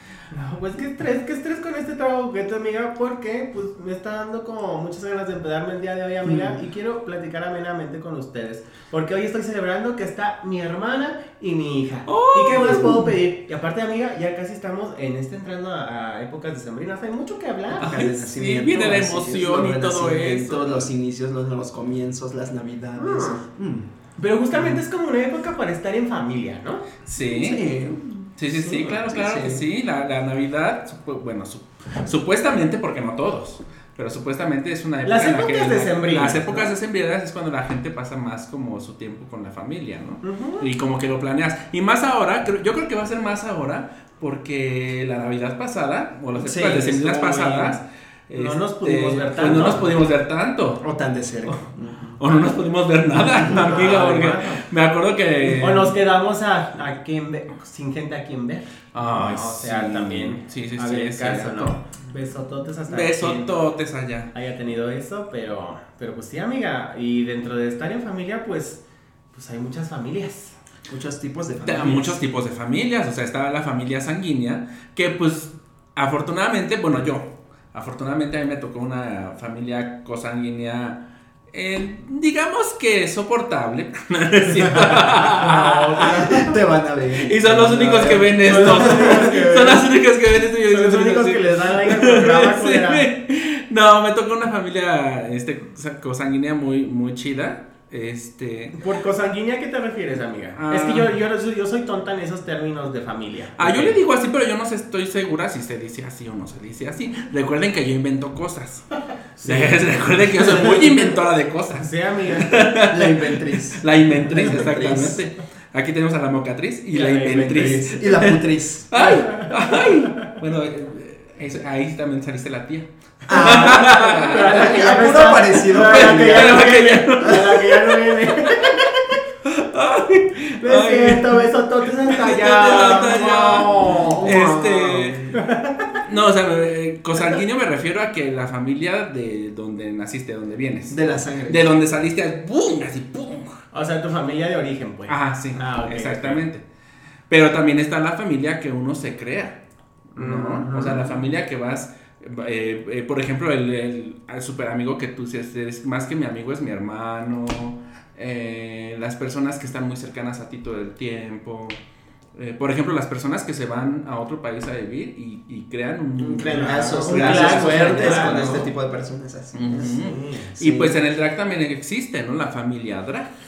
No, pues qué estrés, qué estrés con este trago coqueto, amiga, porque pues me está dando como muchas ganas de empezarme el día de hoy, amiga, y quiero platicar amenamente con ustedes, porque hoy estoy celebrando que está mi hermana y mi hija. ¿Y qué más puedo pedir? Y aparte, amiga, ya casi estamos en este entrando a, a épocas de sembrinas, hay mucho que hablar. Ay, sí, viene la así es, emoción los y todo renacimientos, eso. Los inicios, los nuevos comienzos, las navidades. Ah, Mm. Pero justamente es como una época para estar en familia, ¿no? Sí. Sí, sí, sí, claro, claro que sí. sí. La, la Navidad, supu- bueno, su- supuestamente, porque no todos, pero supuestamente es una época. Las en la épocas que, decembrinas. Las épocas decembrinas es cuando la gente pasa más como su tiempo con la familia, ¿no? Ujú. Y como que lo planeas. Y más ahora, creo- yo creo que va a ser más ahora, porque la Navidad pasada, o las Sí, épocas decembrinas estuvo muy- pasadas. no nos pudimos ver pues tanto. no nos pudimos ver tanto. O tan de Oh. cerca. O no nos pudimos ver nada, amiga, Ay, porque mano. me acuerdo que. O nos quedamos a, a quien ve- sin gente a quien ver. Ay, o sea, sí. también. Sí, sí, a sí. ver, es caso, cierto. ¿no? Besototes hasta quien- Besototes allá. haya tenido eso, pero, pero pues sí, amiga. Y dentro de estar en familia, pues, pues hay muchas familias. Muchos tipos de Te- familias. Muchos tipos de familias, o sea, estaba la familia sanguínea, que pues afortunadamente, bueno, yo, afortunadamente a mí me tocó una familia cosanguínea, eh, digamos que soportable. No es cierto. Ah, Te van a ver. y son los únicos que ven esto. Son los únicos que ven. Son los únicos que ven esto. y Son yo digo, los "Sí, únicos sí". que les dan like al programa, Sí, culera. me- No, me tocó una familia este, cosanguínea muy, muy chida. Este, ¿Por cosanguínea a qué te refieres, amiga? Ah. Es que yo, yo, no soy- yo soy tonta en esos términos de familia. Ah, yo le digo así, pero yo no sé- estoy segura si se dice así o no se dice así. Recuerden que yo invento cosas. Recuerden que yo soy muy inventora de cosas. Sí, amiga. La inventriz. La inventriz, La inventriz. exactamente. Aquí tenemos a la mocatriz y Y la a la inventriz. inventriz. Y la putriz. ¡Ay! ¡Ay! Bueno, eh, eso- ahí también saliste la tía. Ah, Pero a la que ya no Puro está- parecido, a la que ya pero no la que viene, ya no- a la que ya no viene. No es Ay. cierto, besototes hasta allá. Hasta allá. Wow. Este. No, o sea, eh, cosanguíneo me refiero a que la familia de donde naciste, donde vienes. De la sangre. De donde saliste, ¡pum! Así, ¡pum! O sea, tu familia de origen, pues. Ajá, sí, Ah, ok, exactamente. Pero también está la familia que uno se crea, ¿no? Ujú. O sea, la familia que vas, eh, eh, por ejemplo, el, el, super amigo que tú sí eres, eres más que mi amigo es mi hermano, eh, las personas que están muy cercanas a ti todo el tiempo. eh, por ejemplo, las personas que se van a otro país a vivir y, y crean un... Crean- lazos, Un lazos lazo, fuertes claro. con este tipo de personas. Así Ujú. es. Sí. Y Sí. pues en el drag también existe, ¿no? La familia drag.